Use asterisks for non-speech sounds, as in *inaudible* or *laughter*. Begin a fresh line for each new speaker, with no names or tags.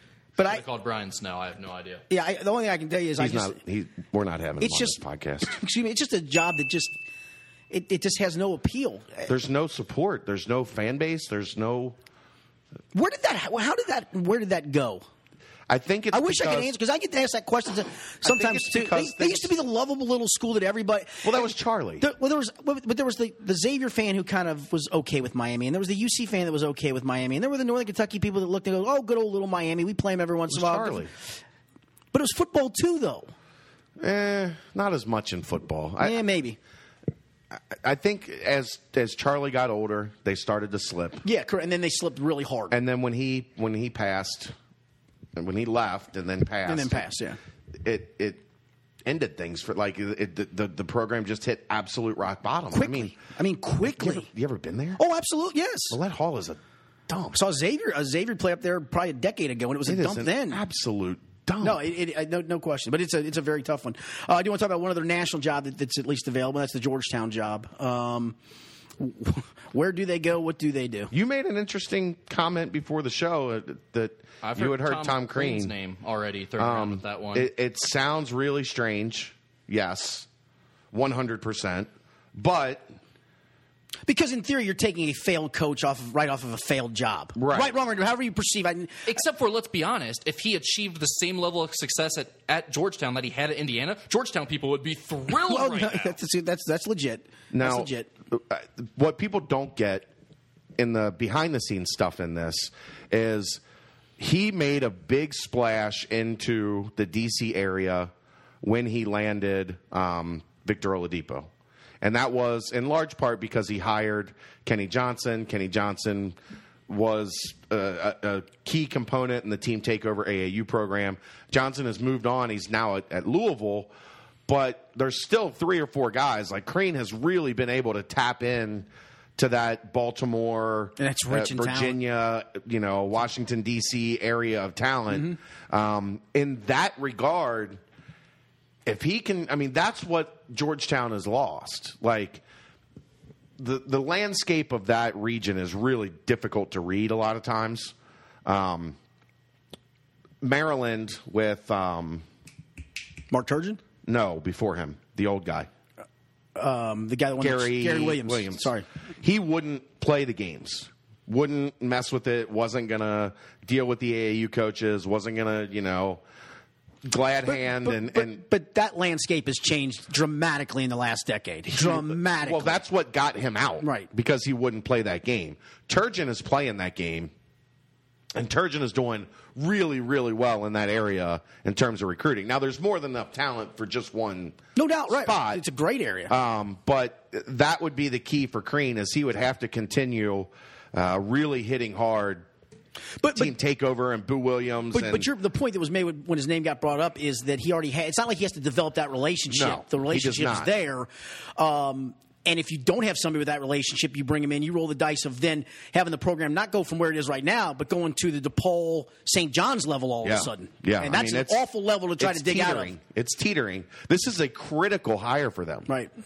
But
I
I
called Brian Snow. I have no idea.
yeah, I, the only thing I can tell you is I just
not. He, we're not having him
It's
on
just-
this podcast. *laughs*
excuse me, it's just a job that just it, it just has no appeal.
There's no support. There's no fan base. There's no.
Where did that? How did that? Where did that go?
I think it's.
I wish I could answer because I get to ask that question sometimes too. They, they used to be the lovable little school that everybody.
Well, that was Charlie.
There, well, there was, but there was the, the Xavier fan who kind of was okay with Miami, and there was the UC fan that was okay with Miami, and there were the Northern Kentucky people that looked and go, "Oh, good old little Miami, we play them every once
It
in a while."
Charlie.
But it was football too, though.
Eh, not as much in football. I,
yeah, maybe.
I think as as Charlie got older, they started to slip.
Yeah, correct. And then they slipped really hard.
And then when he when he passed, when he left, and then passed,
And then passed, yeah.
it it ended things for like it, the, the the program just hit absolute rock bottom.
quickly.
I mean,
I mean,
you
quickly.
ever, you ever been there?
Oh, absolutely, yes.
Millett Hall is a dump.
saw Xavier uh, Xavier play up there probably a decade ago, and it was
It
a dump
an
then.
absolute dump.
No, it, it, no, no question. But it's a it's a very tough one. Uh, I do want to talk about one other national job that, that's at least available. That's the Georgetown job. Um, *laughs* where do they go? What do they do?
you made an interesting comment before the show uh, that
I've
you
heard
had heard
Tom,
Tom,
Crean's name already thrown around
Um,
with that one.
It, it sounds really strange. Yes, one hundred percent. But
Because in theory, you're taking a failed coach off of, right off of a failed job.
Right.
right, wrong, or however you perceive. I,
Except for, let's be honest, if he achieved the same level of success at, at Georgetown that he had at Indiana, Georgetown people would be thrilled
well, *laughs*
right
no,
now.
that's, that's that's legit.
now,
that's legit.
Uh, what people don't get in the behind the scenes stuff in this is he made a big splash into the DC area when he landed um, Victor Oladipo. And that was in large part because he hired Kenny Johnson. Kenny Johnson was a, a, a key component in the team takeover AAU program. Johnson has moved on. He's now at, at Louisville, but there's still three or four guys. Like Crean has really been able to tap in to that Baltimore,
And that's rich
uh,
talent.
Virginia, you know, Washington D.C. area of talent.
Mm-hmm.
Um, in that regard, if he can, I mean, that's what Georgetown has lost. Like the the landscape of that region is really difficult to read a lot of times. Um, Maryland with um,
Mark Turgeon,
no before him, the old guy
um, the guy that won the-
Gary
Gary Williams. Sorry,
he wouldn't play the games. Wouldn't mess with it. Wasn't gonna deal with the AAU coaches. Wasn't gonna, you know, glad hand
but,
and
but,
and
but that landscape has changed dramatically in the last decade. Dramatically.
Well, that's what got him out,
Right.
Because he wouldn't play that game. Turgeon is playing that game, and Turgeon is doing really, really well in that area in terms of recruiting. Now, there's more than enough talent for just one,
no doubt. Right, it's a great area.
Um, but that would be the key for Crean, is he would have to continue uh, really hitting hard.
but,
Team
but
takeover and Boo Williams.
But,
and,
but your, the point that was made when when his name got brought up is that he already had. It's not like he has to develop that relationship.
No,
the relationship
is
there. Um, and if you don't have somebody with that relationship, you bring him in. You roll the dice of then having the program not go from where it is right now, but going to the DePaul St. John's level all
yeah.
of a sudden.
Yeah,
and
I
that's
mean,
an awful level to try to dig out of.
teetering. It's teetering. This is a critical hire for them.
Right.